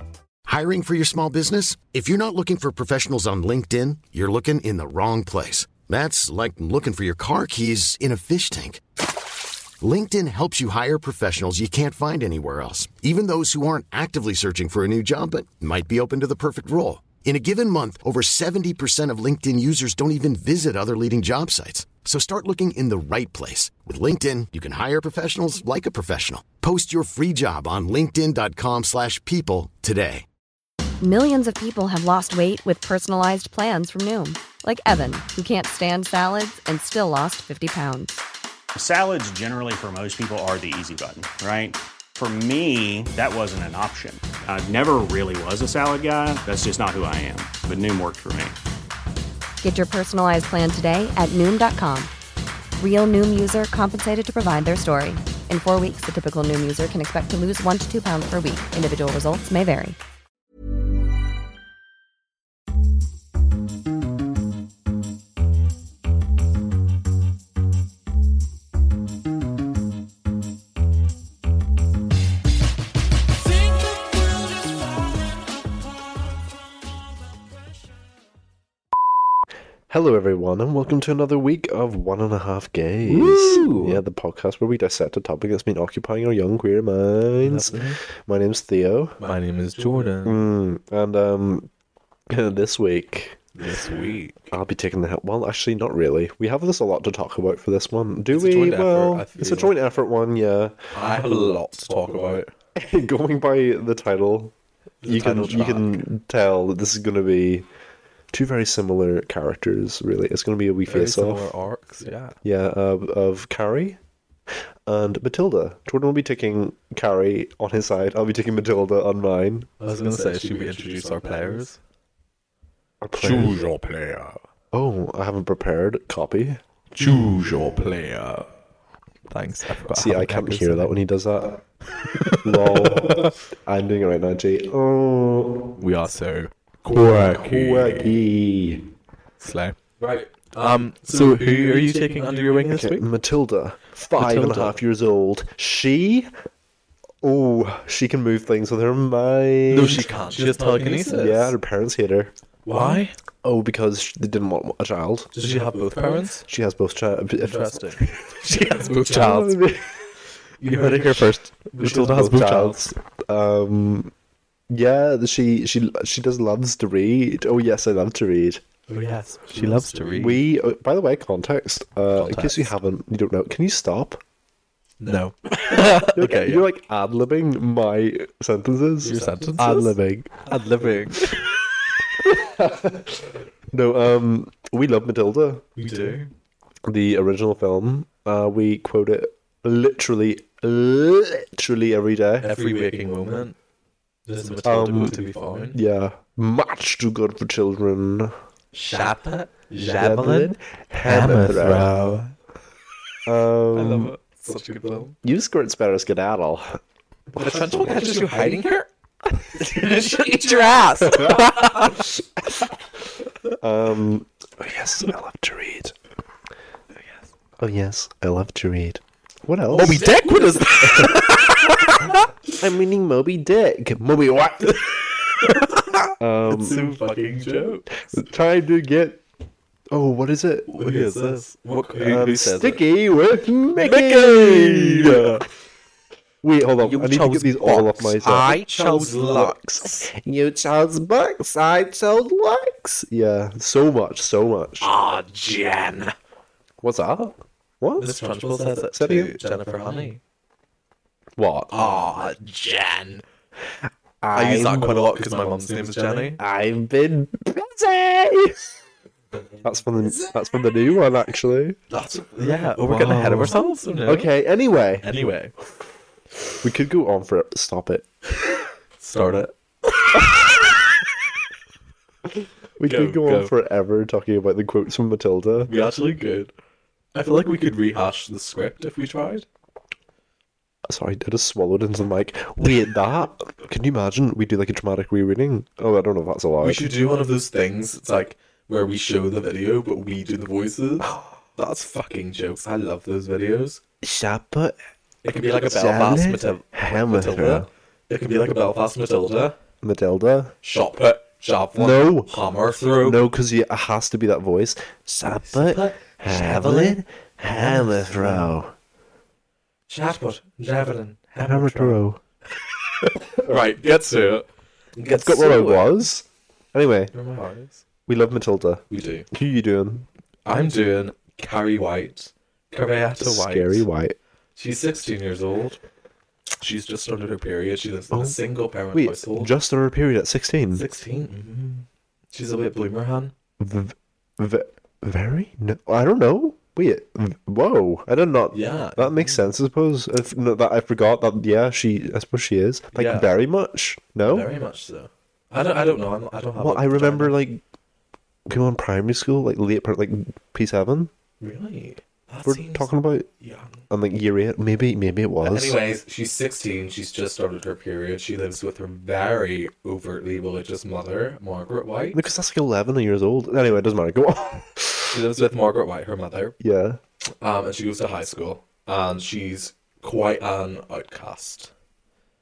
Hiring for your small business? If you're not looking for professionals on LinkedIn, you're looking in the wrong place. That's like looking for your car keys in a fish tank. LinkedIn helps you hire professionals you can't find anywhere else, even those who aren't actively searching for a new job but might be open to the perfect role. In a given month, over 70% of LinkedIn users don't even visit other leading job sites. So start looking in the right place. With LinkedIn, you can hire professionals like a professional. Post your free job on linkedin.com/people slash people today. Millions of people have lost weight with personalized plans from Noom, like Evan, who can't stand salads and still lost 50 pounds. Salads, generally, for most people, are the easy button, right? For me, that wasn't an option. I never really was a salad guy. That's just not who I am. But Noom worked for me. Get your personalized plan today at Noom.com. Real Noom user compensated to provide their story. In four weeks, the typical Noom user can expect to lose one to two pounds per week. Individual results may vary. Hello, everyone, and welcome to another week of One and a Half Gays. Yeah, the podcast where we dissect a topic that's been occupying our young queer minds. My name's Theo, My name is Jordan. and um, this week This week, I'll be taking the help. Well, actually, not really. We have this a lot to talk about for this one. Do It's a we? joint effort, well, I it's a feel. joint effort one. Yeah. I have a lot to talk about. Going by the title, The you can title you can tell that this is going to be two very similar characters. Really, it's going to be a wee Very face similar off. arcs, yeah. Yeah, uh, of Carrie and Matilda. Jordan will be taking Carrie on his side. I'll be taking Matilda on mine. I was gonna say, should we introduce our players? Our players- your player. Oh, I haven't prepared. Copy. Choose your player. Thanks. I forgot See, how I to can't practice hear it. that when he does that. Lol. I'm doing it right now, G. Oh, We are so quirky. wacky. Slow. Right. Um. So, who are you taking under your wing this Okay, week? Matilda, five and a half Matilda. years old. She, oh, she can move things with her mind. No, she can't. She has telekinesis. Yeah, her parents hate her. Why? Oh, because sh- they didn't want a child. Does she have both parents? She has both child. Interesting. she has both childs. You heard it here first. Matilda has Both both childs. childs. Um, yeah, the- she she she does loves to read. Oh yes, I love to read. Oh yes, she loves to read. We, oh, by the way, context. Uh, In case you Context. haven't, you don't know. Can you stop? No. You're like- okay. You're like ad libbing my sentences. Your sentences? Ad libbing. ad living. No, um, we love Matilda, We do. the original film. Uh, we quote it literally, literally every day. Every waking moment. There's a Matilda Um, to be found. Yeah, much too good for children. Shapa, Javelin, Javelin, hammer throw. I Um, love it. Such a good film. you squirts better skedaddle. The trenchcoat catches you hiding here? She'll eat your ass! Um, oh yes, I love to read. Oh yes, I love to read. What else? Moby Dick? Oh, What is that? I'm reading Moby Dick. Moby what? um, Some fucking joke. time to get. Oh, what is it? Who is this? What, who, Um, who says it? sticky with Mickey. Wait, hold on. I need to get these all off myself. chose Lux. You chose Lux. I chose Lux. Yeah, so much, so much. Ah, Jen. What's that? What? This Trunchbull says it Say it to again. Jennifer Honey. what? Ah, Jen. I use that quite a lot because my mum's name is Jenny. I've been busy. that's from the that's from the new one actually. Oh, That's, yeah, we're getting ahead of ourselves. or no? Okay. Anyway, Anyway, we could go on for it. Stop it. start it. We Go, could go, go. on forever talking about the quotes from Matilda. We actually could. I feel like we could rehash the script if we tried. Sorry, I just swallowed into the mic. Wait, that? Can you imagine? We do like a dramatic rereading. Oh, I don't know if that's allowed. We should do one of those things. It's like where we show the video, but we do the voices. That's fucking jokes. I love those videos. Shapa It could be like a Belfast Matil- Hammer. Matilda. It could be like a Belfast Matilda. Matilda. Shot put, shop one, No. hammer throw. No, because it has to be that voice. Shapa Javelin Hammer Throw. Shotput, javelin, Hammer Throw. Right, get to it. Get That's got where I was. Anyway, was. we love Matilda. We do. Who you doing? I'm doing Carrie White. Carriata White. Scary White. She's 16 years old. She's just started her period. She lives in Oh. a single parent Wait, household. just under a period at 16. 16. Mm-hmm. She's a bit bloomer, hun. V- v- very? No, I don't know. Wait, v- whoa! I did not. Yeah. that makes sense. I suppose. If no, that I forgot that. Yeah, she. I suppose she is like Yeah. very much. No, Very much so. I don't. I don't know. I'm, I don't have. well, a I remember vagina. like came on primary school like late, part, like P seven. Really. That We're seems talking about young. and like year eight. Maybe maybe it was. Anyways, she's 16. She's just started her period. She lives with her very overtly religious mother, Margaret White. because that's like eleven years old. Anyway, it doesn't matter. Go on. She lives with Margaret White, her mother, yeah. um, and she goes to high school. And she's quite an outcast.